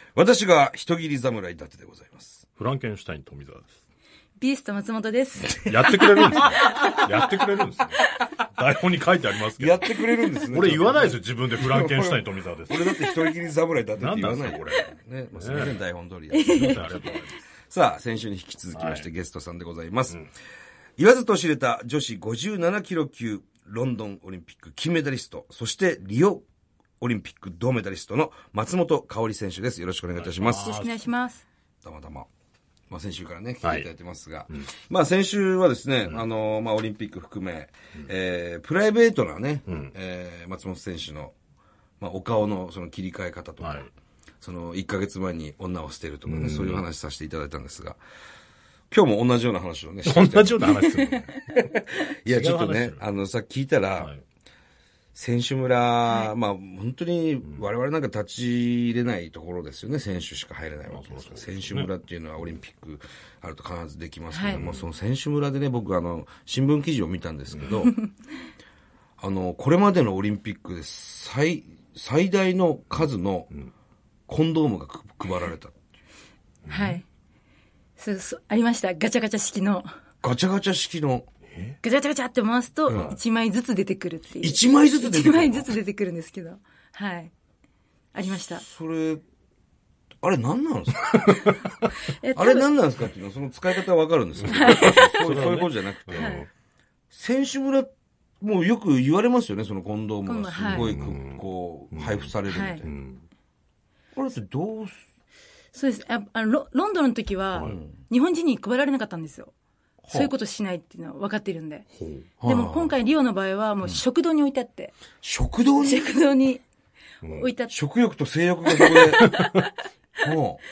私が、人斬り侍伊達でございます。フランケンシュタイン富澤です。ビースト松本です。やってくれるんです ね。やってくれるんですね。台本に書いてありますけやっど。てくれるんですね。。俺言わないですすよ、自分でフランケンシュタイン富澤 です。俺だって人斬り侍伊達ってなん言なんわでなすいか、これ。ね、まあ、すみません、台本通りや。あ りがとうございます。さあ、先週に引き続きまして、はいゲストさんでございます。言わずと知れた女子57キロ級、ロンドンオリンピック金メダリスト、そしてリオオリンピック銅メダリストの松本香織選手です。よろしくお願いいたしますよろ。しくお願いします。たまたま。まあ、先週からね、来ていたはだいいてますが、まあ、先週はですね、あの、まあ、オリンピック含め、えープライベートなね、えー松本選手の、まあ、お顔のその切り替え方とか、はいその、1ヶ月前に女を捨てるとかね、そういう話させていただいたんですが、今日も同じような話をね、していただ 同いてじような話するのね。いや、ちょっと違う話ねよ、あの、さ、聞いたら、はい選手村、まあ、本当に我々なんか立ち入れないところですよね、選手しか入れないわけですから、選手村っていうのはオリンピックあると必ずできますけども、その選手村でね、僕、あの、新聞記事を見たんですけど、あの、これまでのオリンピックで最、最大の数のコンドームがく配られた。はい。そうそう、ありました。ガチャガチャ式の。ガチャガチャ式のガチャガチャガチャって回すと、1枚ずつ出てくるっていう。 1枚ずつ出てくる一枚ずつ出てくるんですけど。はい。ありました。それ、あれ何なんですかえ、あ多れ分、何なんですかっていうのは、その使い方はわかるんですけど、そうそういうことじゃなくて、はい選手村、もうよく言われますよね、そのコンドームがすごい、コくこう、配布されるみたいな。うこれってどうす、そうです。ああのロロンドンの時は、日本人に配られなかったんですよ。そういうことしないっていうのは分かってるんで。でも今回リオの場合はもう食堂に置いてあって、食堂に食堂に置いてあって、食欲と性欲がそこ で。も